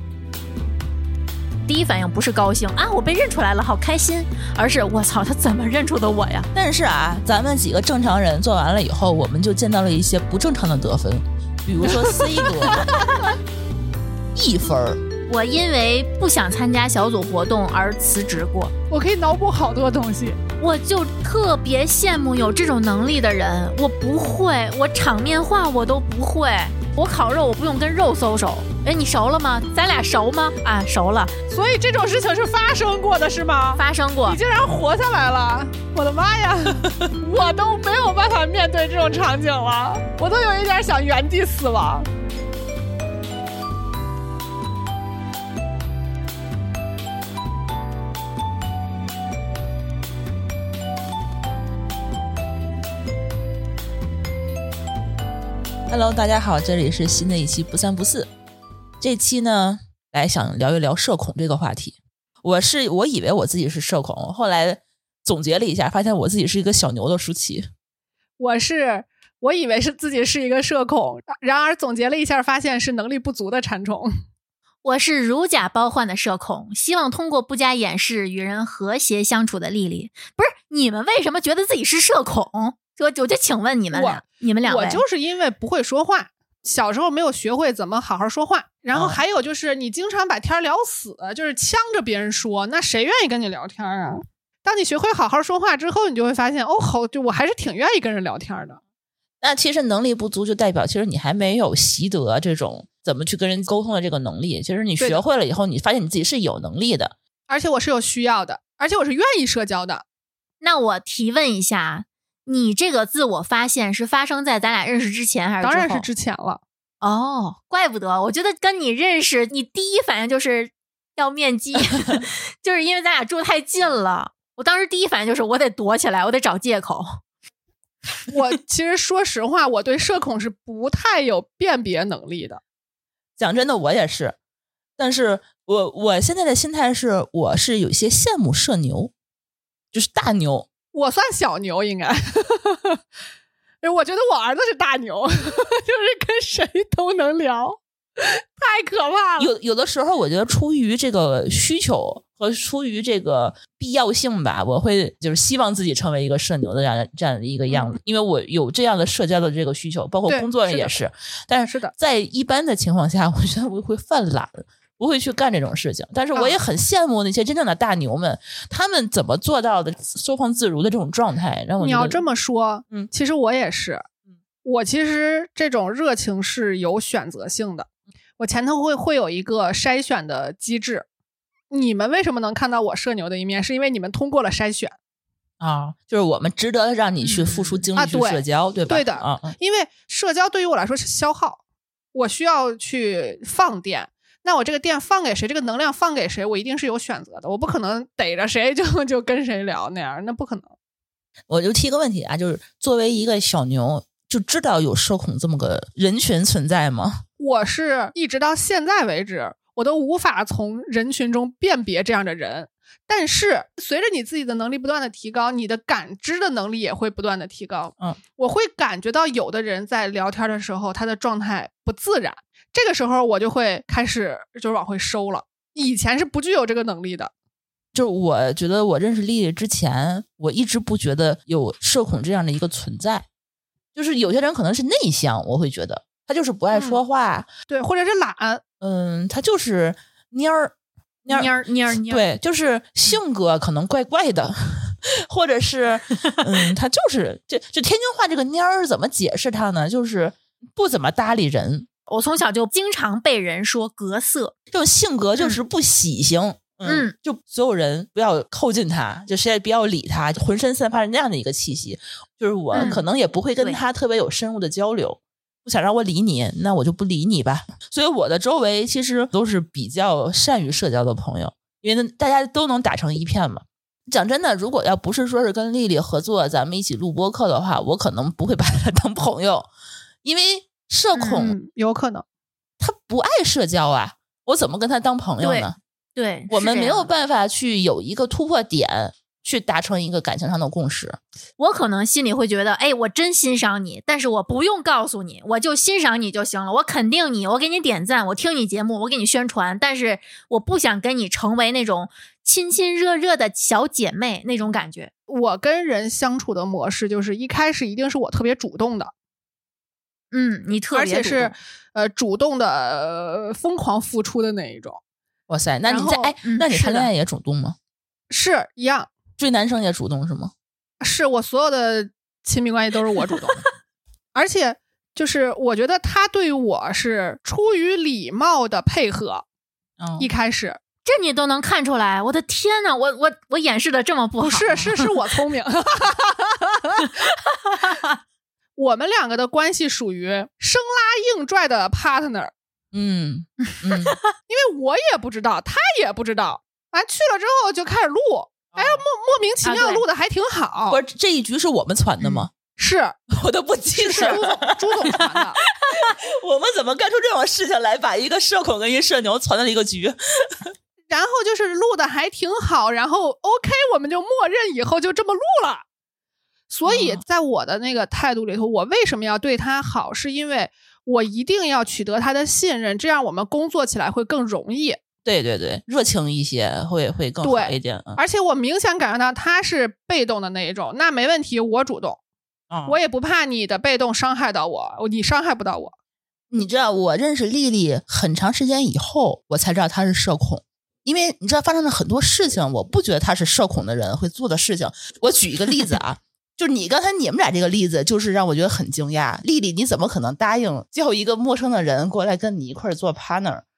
第一反应不是高兴啊，我被认出来了，好开心，而是我操，他怎么认出的我呀？但是啊，咱们几个正常人做完了以后，我们就见到了一些不正常的得分，比如 说 C 哥一分儿，我因为不想参加小组活动而辞职过，我可以脑补好多东西。我就特别羡慕有这种能力的人，我不会，我场面话我都不会，我烤肉我不用跟肉搜手，哎，你熟了吗？咱俩熟吗？啊，熟了，所以这种事情是发生过的，是吗？发生过你，竟然活下来了！我的妈 呀，我都没有办法面对这种场景了，我都有一点想原地死亡。 Hello，大家好，这里是新的一期不三不四。这期呢，来想聊一聊社恐这个话题。我是我以为我自己是社恐，后来总结了一下，发现我自己是一个小牛的舒淇。我是我以为是自己是一个社恐，然而总结了一下，发现是能力不足的馋虫。我是如假包换的社恐，希望通过不加掩饰与人和谐相处的丽丽。不是你们为什么觉得自己是社恐？我我就请问你们俩我，你们两位，我就是因为不会说话，小时候没有学会怎么好好说话，然后啊还有就是你经常把天儿聊死，就是呛着别人说，那谁愿意跟你聊天儿啊？当你学会好好说话之后，你就会发现，哦，好，就我还是挺愿意跟人聊天儿的。那其实能力不足，就代表其实你还没有习得这种怎么去跟人沟通的这个能力。其实你对的学会了以后，你发现你自己是有能力的。而且我是有需要的，而且我是愿意社交的。那我提问一下，你这个自我发现是发生在咱俩认识哎之前还是当然后是之前了，哦，怪不得，我觉得跟你认识，你第一反应就是要面基， 就是因为咱俩住太近了。我当时第一反应就是我得躲起来，我得找借口。我其实说实话，我对社恐是不太有辨别能力的。讲真的，我也是，但是我我现在的心态是，我是有一些羡慕社牛，就是大牛。我算小牛应该。 我觉得我儿子是大牛， 就是跟谁都能聊，太可怕了。有有的时候，我觉得出于这个需求和出于这个必要性吧，我会就是希望自己成为一个社牛的这样这样的一个样子，因为我有这样的社交的这个需求，包括嗯对工作上是的也是。但是的在一般的情况下，我觉得我会犯懒。不会去干这种事情，但是我也啊很羡慕那些真正的大牛们，他们怎么做到的收放自如的这种状态，让我你觉要得这么说，嗯其实我也是，我其实这种热情是有选择性的，嗯我前头会会有一个筛选的机制。你们为什么能看到我社牛的一面？是因为你们通过了筛选。啊，就是我们值得让你去付出精啊力去对社交，对吧？对的啊，嗯因为社交对于我来说是消耗，我需要去放电。那我这个电放给谁，这个能量放给谁，我一定是有选择的，我不可能逮着谁就就跟谁聊那样，那不可能。我就提个问题啊，就是作为一个小牛，就知道有社恐这么个人群存在吗？我是一直到现在为止，我都无法从人群中辨别这样的人。但是随着你自己的能力不断的提高，你的感知的能力也会不断的提高。嗯，我会感觉到有的人在聊天的时候，他的状态不自然，这个时候我就会开始就是往回收了。以前是不具有这个能力的，就是我觉得我认识丽丽之前，我一直不觉得有社恐这样的一个存在。就是有些人可能是内向，我会觉得他就是不爱说话，对，或者是懒，嗯他就是蔫儿蔫儿蔫儿蔫儿 蔫儿，对，就是性格可能怪怪的，或者是嗯，他就是这这天津话这个蔫儿怎么解释他呢？就是不怎么搭理人，我从小就经常被人说格色，这种性格就是不喜形。嗯嗯就所有人不要靠近他，就谁也不要理他，浑身散发着那样的一个气息。就是我嗯可能也不会跟对他特别有深入的交流，不想让我理你，那我就不理你吧。所以我的周围其实都是比较善于社交的朋友，因为呢大家都能打成一片嘛。讲真的，如果要不是说是跟丽丽合作，咱们一起录播课的话，我可能不会把她当朋友，因为社恐嗯，有可能。她不爱社交啊，我怎么跟她当朋友对呢？对，我是们这没样有的办法去有一个突破点，去达成一个感情上的共识。我可能心里会觉得，哎，我真欣赏你，但是我不用告诉你，我就欣赏你就行了，我肯定你，我给你点赞，我听你节目，我给你宣传，但是我不想跟你成为那种亲亲热热的小姐妹那种感觉。我跟人相处的模式就是一开始一定是我特别主动的，嗯，你特而别且主是动呃主动的、呃疯狂付出的那一种，哇塞，那然你在后哎，嗯那你是谈恋的爱也主动吗？是一样，追男生也主动是吗？是我所有的亲密关系都是我 主动的，而且就是我觉得他对我是出于礼貌的配哦合，嗯一开始这你都能看出来，我的天呐，我我我掩饰的这么不好吗，不是，是是我聪 明。我们两个的关系属于生拉硬拽的 partner，嗯嗯，因为我也不知道，他也不知道。完去了之后就开始录，哎呀，莫莫名其啊妙对录的还挺好，不是这一局是我们传的吗？是我都不记是是得朱了， 总朱总传的。我们怎么干出这种事情来，把一个社恐跟一社牛传到了一个局？ 然后就是录的还挺好，然后 OK，我们就默认以后就这么录了。所以哦在我的那个态度里头，我为什么要对他好，是因为我一定要取得他的信任，这样我们工作起来会更容易。对对对，热情一些会会更好对一点。嗯而且我明显感觉到他是被动的那一种，那没问题，我主动，嗯我也不怕你的被动伤害到我，你伤害不到我。你知道，我认识丽丽很长时间以后，我才知道她是社恐。因为你知道发生了很多事情，我不觉得她是社恐的人会做的事情。我举一个例子啊，就是你刚才你们俩这个例子，就是让我觉得很惊讶。丽丽，你怎么可能答应叫一个陌生的人过来跟你一块儿做 partner